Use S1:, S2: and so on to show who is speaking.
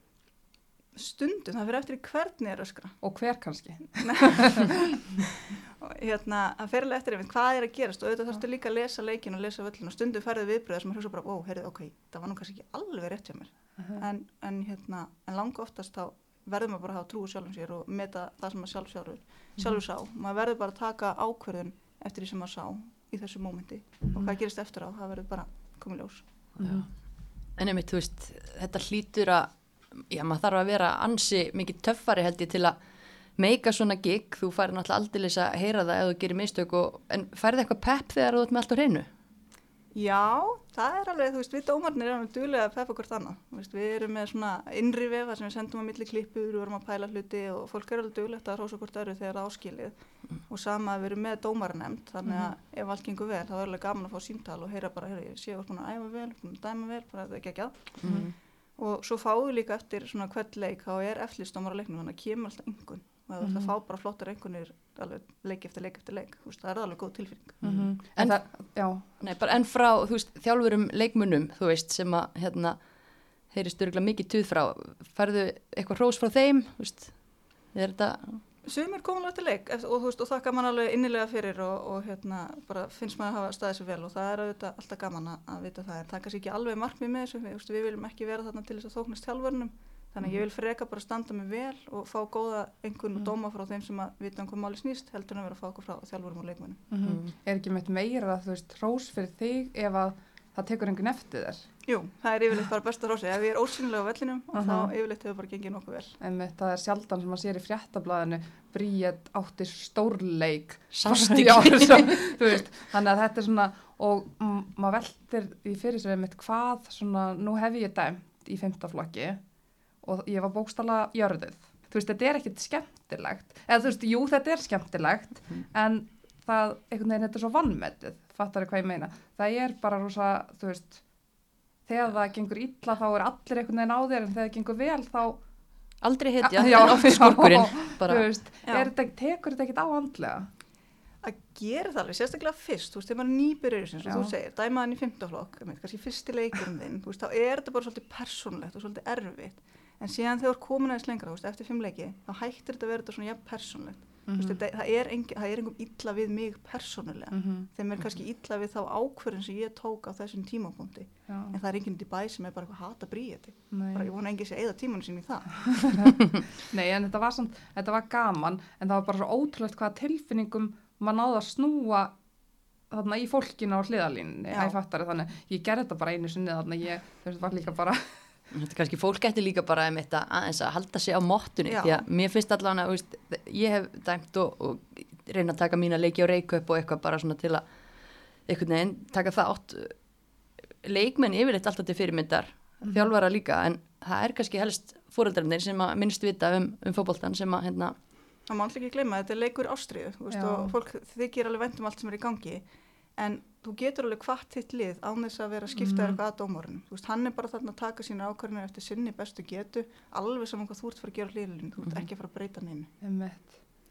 S1: Stundum, það fyrir eftir í hvernig er öskra.
S2: Og hver kannski?
S1: Og hérna, það fyrir eftir einmitt hvað er að gerast og auðvitað þarfstu líka að lesa leikin og lesa völlin og stundum ferðu viðbröða sem maður hugsa bara, ó, heyrðu, ok, það var nú kannski ekki alveg rétt hjá mér. En, en hérna, en langa oftast þá verður maður bara að hafa trú á sjálfum sér og meta það sem maður sjálf sjálfur, sjálfur sá. Maður verður bara að taka ákvörðun eftir því sem maður sá í þessu mómenti og hvað gerist eftir á, það verður bara komið ljós.
S3: Já. En einmitt, þú veist, þetta hlýtur að, já, maður þarf að vera ansi mikið töffari held ég til að meika svona gig, þú færi náttúrulega aldrei að heyra það ef þú gerir mistök og, en færið eitthvað pepp þegar þú ert með allt á hreinu?
S1: Já, það er alveg, þú veist, við dómarnir erum alveg duðlega að peppa hvort annað. Þú veist, við erum með svona innri vefa sem við sendum á milli klippur, við vorum að pæla hluti og fólk er alveg duðlegt að hrósa hvort öru þegar það er áskilið. Og sama að við erum með dómarnemnd, þannig að ef allt gengur vel, þá er alveg gaman að fá símtal og heyra bara, heyrðu, ég sé að búin að æfa vel, búin að dæma vel, bara þetta er ekki ekki Og svo við líka eftir svona hvert leik, þá er eftirlýstómar á leiknum, þannig að kemur alltaf engun. Og það mm -hmm. fá bara flottar engunir alveg leik eftir leik eftir leik, þú veist, það er alveg góð tilfinning.
S2: Mm
S3: En-
S2: En það, já,
S3: Nei, bara en frá, veist, þjálfurum leikmunum, þú veist, sem að, hérna, heyrist örgulega mikið tuð frá, færðu eitthvað hrós frá þeim, veist, er þetta,
S1: Sumir koma alveg til leik og, þú veist, og þakka mann alveg innilega fyrir og, og hérna, bara finnst maður að hafa staðið sér vel og það er auðvitað alltaf gaman að, að vita það en það er kannski ekki alveg markmið með þessu við, veist, við viljum ekki vera þarna til þess að þóknast þjálfurnum þannig að ég vil freka bara standa mig vel og fá góða einhvern og dóma frá þeim sem að vita um hvað máli snýst heldur en að vera að fá okkur frá þjálfurum og leikmunum
S2: mm er ekki meitt meira, þú veist, rós fyrir þig ef að það tekur einhvern eftir þér.
S1: Jú, það er yfirleitt bara besta rósi ef ég er ósynilega á vellinum og
S2: Aha.
S1: þá yfirleitt hefur bara gengið nokkuð vel.
S2: Einmitt, það er sjaldan sem maður sér í fréttablaðinu Bríett átti stórleik.
S3: Sást
S2: Já, svo, þú veist, þannig að þetta er svona og mm, maður veltir í fyrir sér einmitt hvað svona, nú hef ég dæmt í fymtaflokki og ég var bókstala jörðuð. Þú veist, þetta er ekkit skemmtilegt. Eða þú veist, jú, þetta er skemmtilegt en það, einhvern veginn, þetta er svo vannmetið fattar hvað ég meina, það er bara rosa, þú veist þegar það gengur illa þá er allir einhvern veginn á þér en þegar það gengur vel þá
S3: Aldrei hetja,
S2: Já,
S3: en oft
S2: já.
S3: skurkurinn,
S2: er tekur þetta ekkit á andlega?
S1: Að gera það alveg, sérstaklega fyrst, þú veist, þegar maður er nýbyrjur sem
S2: Já.
S1: þú segir, dæmaðan í fymtaflokk, kannski fyrsti leikurinn þinn, þú veist, þá er þetta bara svolítið persónlegt og svolítið erfitt, en síðan þegar þú er komin aðeins lengra, þú veist, eftir fimm leiki, þá hættir þetta að vera þetta svona jafn persónlegt, þú veist, þetta, það er er engum illa við mig persónulega,
S2: Mhm,
S1: þeim er kannski illa við þá ákvörðin sem ég tók á þessum tímapunkti,
S2: já,
S1: en það er enginn í bæ sem er bara eitthvað hata bríði, ég vona enginn sé eða tímanu sín í það.
S2: Nei, en þetta var, samt, þetta var gaman, en það var bara svo ótrúlegt hvaða tilfinningum maður náði að snúa þarna í fólkinu á hliðalínni, ég ég gerði þetta bara einu sinni þarna, ég, veist, var líka bara,
S3: þetta er kannski fólk eftir líka bara um þetta aðeins að halda sig á mottunni,
S1: Já.
S3: því að mér finnst allavega, veist, ég hef dæmt og, og reyna að taka mína leiki á reikup og eitthvað bara svona til að, einhvern veginn, taka þátt, leikmenn yfirleitt alltaf til fyrirmyndar, þjálfara líka, en það er kannski helst fóreldrarnir sem að minnst vita um, um fótboltan sem að, hérna,
S1: Það má alltaf ekki gleyma að þetta er leikur ástriðu og fólk þykir alveg vendum allt sem er í gangi en þú getur alveg hvart þitt lið án þess að vera að skipta mm. eitthvað að dómorinn þú veist, hann er bara þarna að taka sína ákvarðinu eftir sinni bestu getu, alveg saman hvað þú ert að fara að gera hlýðlun þú ert
S2: Mhm.
S1: ekki að fara að breyta
S2: emmett,